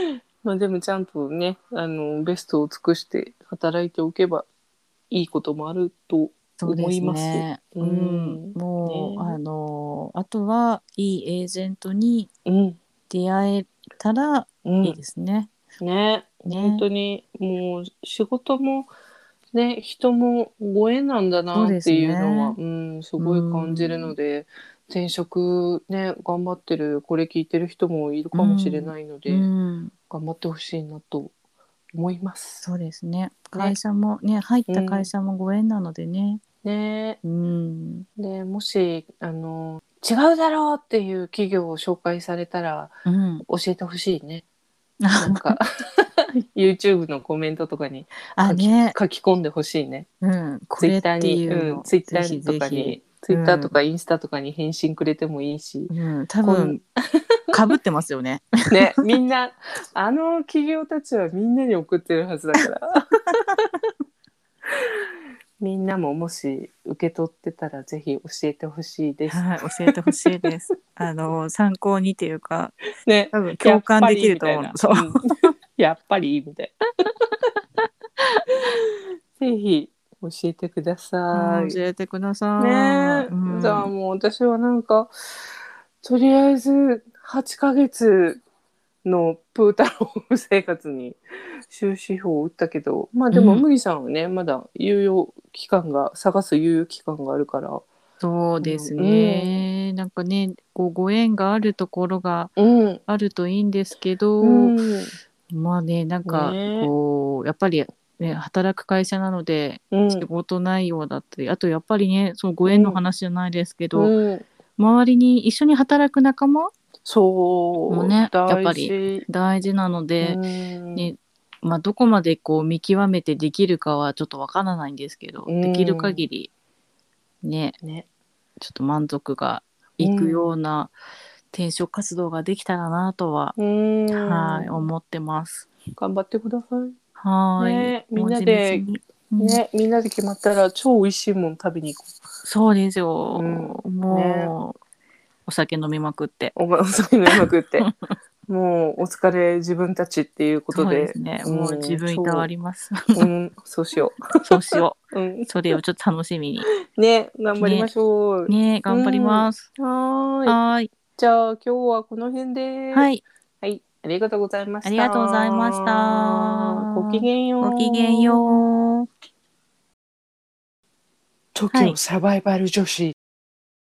まあでもちゃんとねあのベストを尽くして働いておけばいいこともあるとそうです思いますね。ううん、んもう、ねあのあとはいいエージェントにうん、出会えたらうん、いいですね。ねね本当にもう仕事もね人もご縁なんだなっていうのは、そうん、すごい感じるので、転職ね頑張ってるこれ聞いてる人もいるかもしれないので、うん頑張ってほしいなと思います。そうですね。会社もね入った会社もご縁なのでね。ね、うん。でもしあの違うだろうっていう企業を紹介されたら うん。教えてほしいね。なあ んか YouTube のコメントとかにあね。書き込んでほしいね。うん。こツイれッっターてに、いううんの。、ツイッターとかぜひぜに、ツイッターとかインスタとかに返信くれてもいいし、ひ。うん。多分かぶってますよね。ね、みんな、あの企業たちはみんなに送ってるはず だから。みんなももし受け取ってたらぜひ教えてほしいです。はい。教えてほしい です。あの参考にというか、ね、多分共感できると思う。そう。う。 やっぱりみたい な。ぜひ教えてください。教えてください。ねえ、うんじゃあもう私はなんかとりあえず8ヶ月のプータロー生活に終止符を打ったけどまあでもうん麦さんはね、まだ猶予期間が探す猶予期間があるからそうですね。なんかね、こうご縁があるところがうん、あるといいんですけど。うんまあねなんかねこう、やっぱり、ね、働く会社なのでうん仕事内容だったり、あとやっぱりねそのご縁の話じゃないですけど、うん周りに一緒に働く仲間そうもうね大事やっぱり大事なので、うんねまあ、どこまでこう見極めてできるかはちょっとわからないんですけど、うんできる限りねね。ちょっと満足がいくような転職活動ができたらなとは、うん。はい思ってます。頑張ってください。はーい、ねみんなでもう地道に、うんね、みんなで決まったら超美味しいもん食べに行こそうですよ、うもう、お酒飲みまくってう。お前お 酒飲みまくって。もうお疲れ自分たちっていうことそうでで。すね、うんもう自分いたわります。うん、そうしよ そうしよう。うんう。。それをちょっと楽しみに。ね、頑張りましょう。ね頑張ります。はーい。はーい。じゃあ今日はこの辺で。は。い。はい、ありがとうございました。ありがとうございましたごきげんよう。ごきげんよう。時のサバイバル女子。